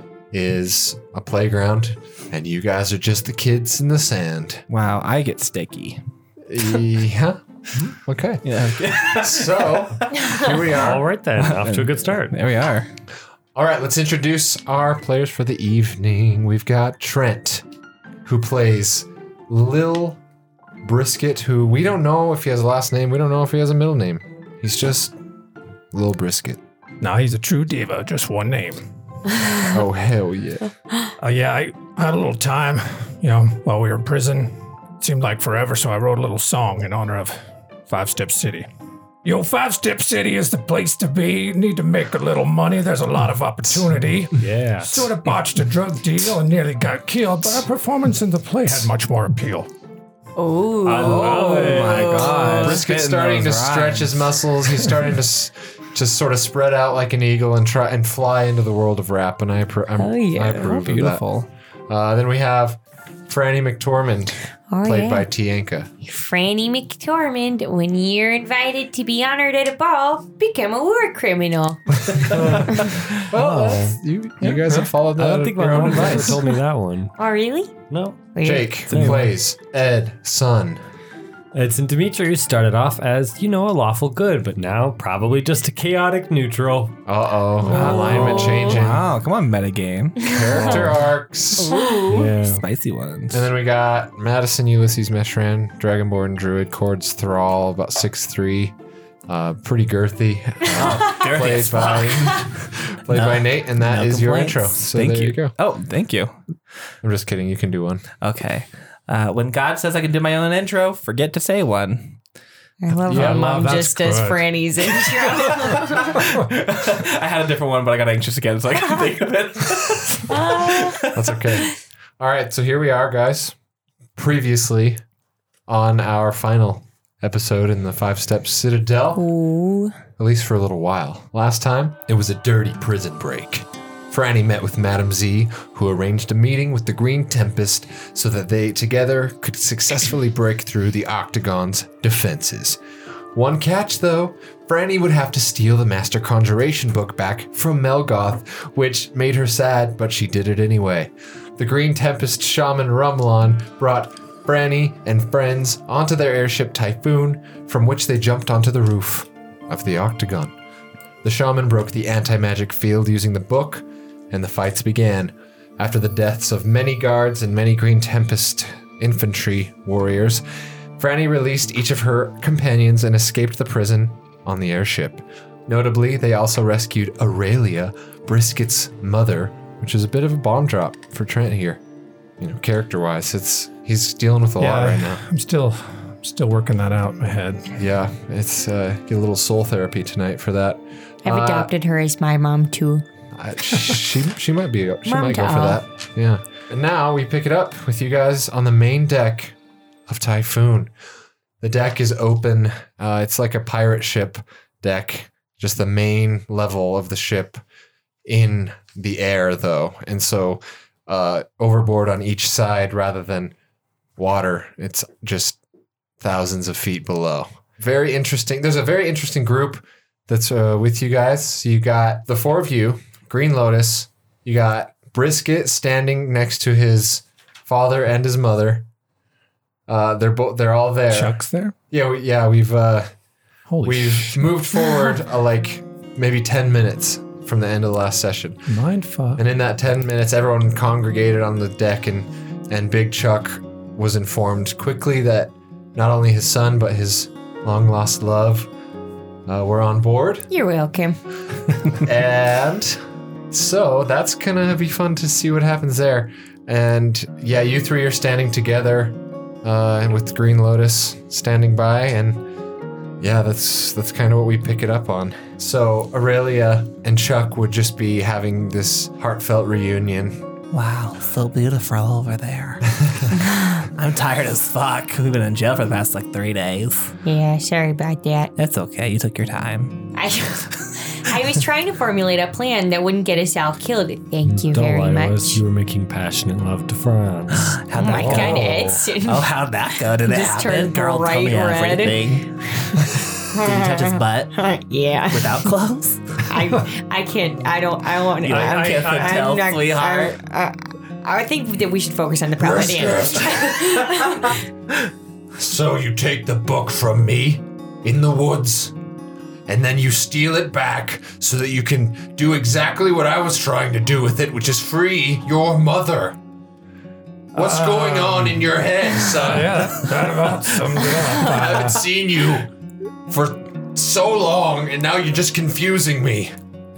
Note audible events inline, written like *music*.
is a playground, and you guys are just the kids in the sand. Wow, I get sticky. *laughs* yeah. Okay. Yeah. So here we are. All right then, off to a *laughs* good *laughs* start. there we are. All right, let's introduce our players for the evening. We've got Trent, who plays Lil Brisket, who we don't know if he has a last name. We don't know if he has a middle name. He's just Lil Brisket. Nah, he's a true diva, just one name. Oh, hell yeah. Uh, yeah, I had a little time, you know, while we were in prison. It seemed like forever, so I wrote a little song in honor of Five Step City. Yo, Five Step City is the place to be. You need to make a little money. There's a lot of opportunity. Yeah. Sort of botched a drug deal and nearly got killed, but our performance in the play had much more appeal. Oh, I love it. my god. Brisket's Spitting starting to those stretch his rhymes. muscles. He's starting to s- just sort of spread out like an eagle and try and fly into the world of rap. And I, appro- I'm, Oh, yeah. I approve of Beautiful. that. Uh, then we have Franny McTormand, Oh, played yeah. by Tienka. Franny McTormand, when you're invited to be honored at a ball, become a war criminal. Well, that's- you, you guys have followed that. I don't think at my your own mom ever advice. told me that one. Oh, really? No. Weird. Jake plays Ed Son. It's in Dimitri who started off as, you know, a lawful good, but now probably just a chaotic neutral. Uh oh, alignment changing. Wow, come on, *laughs* metagame. Character arcs. Yeah. Spicy ones. And then we got Madison Ulysses Meshran, Dragonborn Druid, Chords Thrall, about 6'3, uh, pretty girthy. *laughs* Uh, played by, *laughs* played by Nate, and that No is your complaints. intro. So thank there you. go. Oh, thank you. I'm just kidding, you can do one. Okay. Uh, when God says I can do my own intro, forget to say one. *laughs* I love Yeah, how wow, mom that's just does good. *laughs* Franny's intro. I had a different one, but I got anxious again, so I couldn't think of it. That's okay. All right, so here we are, guys. Previously on our final episode in the Five Step Citadel. Ooh. at least for a little while. Last time, it was a dirty prison break. Franny met with Madame Z, who arranged a meeting with the Green Tempest so that they together could successfully break through the Octagon's defenses. One catch, though, Franny would have to steal the Master Conjuration book back from Melgoth, which made her sad, but she did it anyway. The Green Tempest Shaman Rumlon brought Franny and friends onto their airship Typhoon, from which they jumped onto the roof of the octagon. The shaman broke the anti magic field using the book, and the fights began. After the deaths of many guards and many Green Tempest infantry warriors, Franny released each of her companions and escaped the prison on the airship. Notably, they also rescued Aurelia, Brisket's mother, which is a bit of a bomb drop for Trent here. You know, character wise, it's he's dealing with a lot right now. I'm still, I'm still working that out in my head. Yeah, it's uh, get a little soul therapy tonight for that. Uh, I've adopted her as my mom, too. I- Uh, she she might be she Mom might go to for all. that. Yeah. And now we pick it up with you guys on the main deck of Typhoon. The deck is open. Uh, it's like a pirate ship deck, just the main level of the ship in the air, though, and so uh, overboard on each side rather than water. It's just thousands of feet below. Very interesting. There's a very interesting group that's uh, with you guys. So you got the four of you, Green Lotus. You got Brisket standing next to his father and his mother. Uh, they're both. They're all there. Chuck's there. Yeah, we, yeah. We've uh, Holy we've moved forward uh, like maybe ten minutes from the end of the last session. mind fuck. And in that 10 minutes, everyone congregated on the deck, and, and Big Chuck was informed quickly that not only his son, but his long lost love uh, were on board. You're welcome. and so that's going to be fun to see what happens there. And yeah, you three are standing together uh, and with Green Lotus standing by. And yeah, that's that's kind of what we pick it up on. So Aurelia and Chuck would just be having this heartfelt reunion *laughs* Wow, so beautiful over *laughs* there. I'm tired as fuck. We've been in jail for the past like three days. Yeah, sorry about that. *laughs* That's okay. You took your time. I, I was trying to formulate a plan that wouldn't get us all killed. Thank you Don't lie very to us. much. You were making passionate love *gasps* to Franz. How'd Oh my that go? god, Edson. *laughs* Oh, how'd that go? Did it Just happen? turned Girl, tell me bright red. everything. *laughs* Did he touch his butt yeah. *laughs* without gloves? I I can't. I don't. I won't. You I, don't I- kiss I- and I'm tell, not- sweetheart. I, I- I think that we should focus on the problem at *laughs* hand. So you take the book from me in the woods, and then you steal it back so that you can do exactly what I was trying to do with it, which is free your mother. What's going on in your head, son? Yeah, that about sums it up. I haven't seen you for so long, and now you're just confusing me.